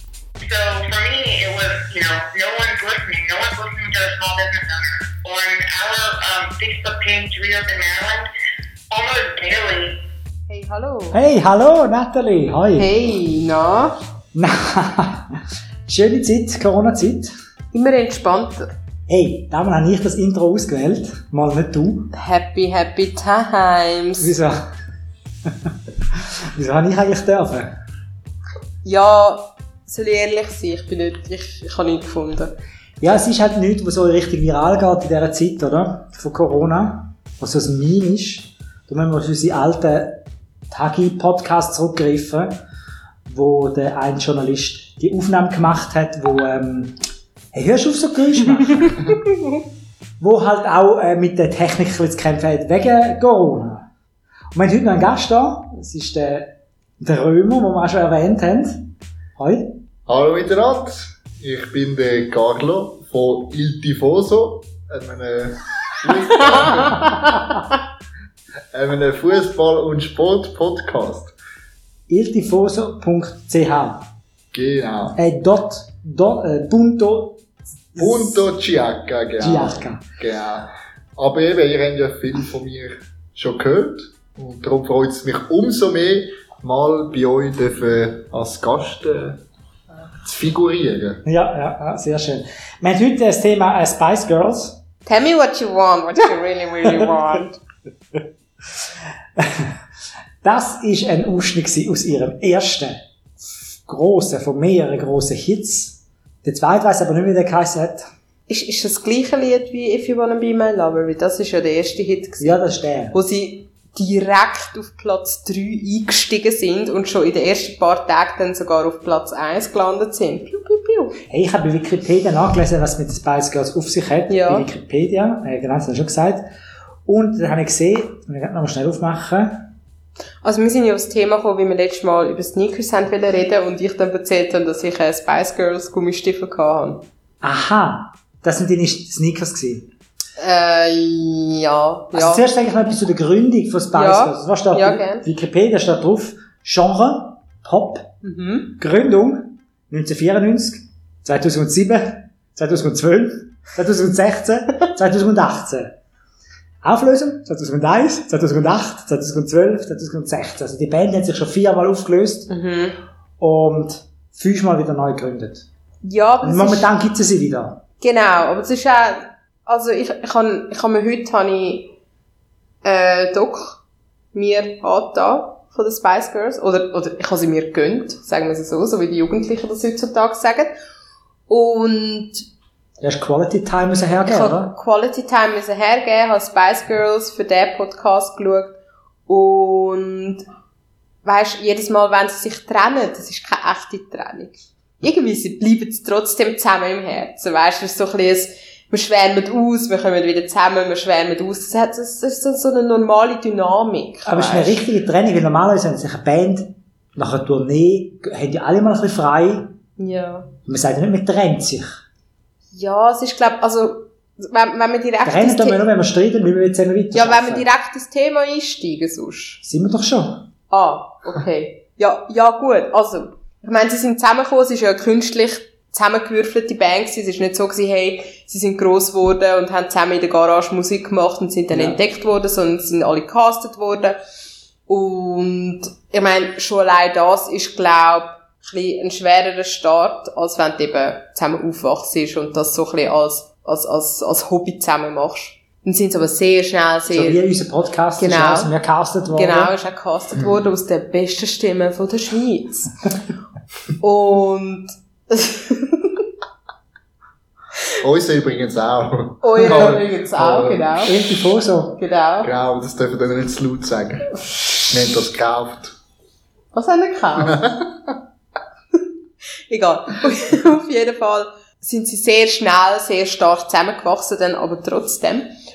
for me, it was, you know, no one's listening. No one's listening to our small business owners. On our um, Facebook page, Reopen Maryland, almost daily, Hey, hallo. Hey, hallo Natalie. Hi. Hey, na? Na, schöne Zeit, Corona-Zeit. Immer entspannter. Hey, damals habe ich das Intro ausgewählt, mal nicht du. Happy, happy times. Wieso? Wieso habe ich eigentlich dürfen? Ja, soll ich ehrlich sein, ich bin nicht, ich, ich habe nichts gefunden. Ja, es ist halt nichts, was so richtig viral geht in dieser Zeit, oder? Von Corona, was so ein Meme ist. Da müssen wir auf unsere alten Tagi-Podcasts zurückgreifen, wo der ein Journalist die Aufnahme gemacht hat, wo ähm, hey, hörst du auf so Geräusche machen? wo halt auch äh, mit der Technik ein bisschen zu kämpfen hat, wegen Corona. Und wir haben heute noch einen Gast da, das ist der, der Römer, den wir auch schon erwähnt haben. Hoi. Hallo miteinander, ich bin der Carlo von Il Tifoso, einem äh, Fußball- und Sport-Podcast. iltifoso.ch Genau. È dot, do, äh, punto, Punto Giacca, genau. Giacca. genau. Aber eben, ihr habt ja viel von mir schon gehört und darum freut es mich umso mehr, mal bei euch dürfen als Gast äh, zu figurieren. Ja, ja, ja, sehr schön. Wir haben heute das Thema äh, Spice Girls. Tell me what you want, what you really, really want. Das ist ein Ausschnitt gewesen aus ihrem ersten grossen, von mehreren grossen Hits. Der zweite weiß aber nicht, wie der geheißen hat. Ist, ist das gleiche Lied wie If You Wanna Be My Lover? Weil das ist ja der erste Hit, gewesen, Ja, das ist der. wo sie direkt auf Platz 3 eingestiegen sind und schon in den ersten paar Tagen dann sogar auf Platz 1 gelandet sind. Piu, piu, piu. Hey, ich habe bei Wikipedia nachgelesen, was mit den Spice Girls auf sich hat. Ja. Bei Wikipedia, äh, genau, das habe ich schon gesagt. Und dann habe ich gesehen, und ich werde nochmal schnell aufmachen. Also wir sind ja aufs Thema gekommen, wie wir letztes Mal über Sneakers haben wollen reden und ich dann erzählt habe, dass ich äh, Spice Girls Gummistiefel hatte. Aha, das sind deine Sneakers gewesen. Äh, ja, Also ja. zuerst sage ich mal etwas zu der Gründung von Spice Ja. Girls. Also Was steht Ja, auf gerne. Wikipedia steht drauf, Genre, Pop, Mhm. Gründung 1994, 2007, 2012, 2016, 2018. Auflösung 2001, 2008, 2012, 2016. Also die Band hat sich schon viermal aufgelöst Mhm. und fünfmal wieder neu gegründet. Ja, aber Und es momentan gibt es sie wieder. Ist, genau, aber es ist auch, also ich, ich habe ich hab mir heute habe ich, äh, Doc mir angetan von den Spice Girls oder, oder ich habe sie mir gönnt, sagen wir es so, so wie die Jugendlichen das heutzutage sagen. Und Du hast Quality Time müssen Ich hergeben, habe oder? Also Quality Time müssen hergeben, habe Spice Girls für diesen Podcast geschaut und weißt, jedes Mal, wenn sie sich trennen, das ist keine echte Trennung. Irgendwie sie bleiben sie trotzdem zusammen im Herzen, weißt, es ist so ein bisschen, ein- wir schwärmen aus, wir kommen wieder zusammen, wir schwärmen aus, das, hat, das ist so- so eine normale Dynamik. Aber es ist eine weisst. richtige Trennung, weil normalerweise haben sich eine Band nach einer Tournee, haben die alle mal ein bisschen frei. Und Ja. man sagt ja nicht, man trennt sich. Ja, es ist, glaube also, wenn, wenn man direkt Trennen tun Thema- wir nur, wenn wir streiten, weil wir jetzt zusammen weiter ja, wenn wir arbeiten. direkt ins Thema einsteigen sonst. Sind wir doch schon. Ah, okay. Ja, ja, gut. Also, ich meine, sie sind zusammengekommen, es ist ja eine künstlich zusammengewürfelte Band gewesen. Es ist nicht so gewesen, hey, sie sind gross geworden und haben zusammen in der Garage Musik gemacht und sind dann Ja. entdeckt worden, sondern sie sind alle gecastet worden. Und, ich meine, schon allein das ist, glaube ich, ein schwererer Start, als wenn du eben zusammen aufwachst und das so ein bisschen als, als, als, als Hobby zusammen machst. Dann sind sie aber sehr schnell, sehr... So wie unser Podcast Genau. ist auch, sind wir castet worden. Genau, ist auch gecastet worden aus den besten Stimmen von der Schweiz. Und Uns übrigens auch. eure übrigens auch, genau. Irgendwie vor so. Genau. Genau, das dürfen wir dann nicht zu laut sagen. Wir haben das gekauft. Was haben wir gekauft? Egal. Auf jeden Fall sind sie sehr schnell, sehr stark zusammengewachsen dann, aber trotzdem.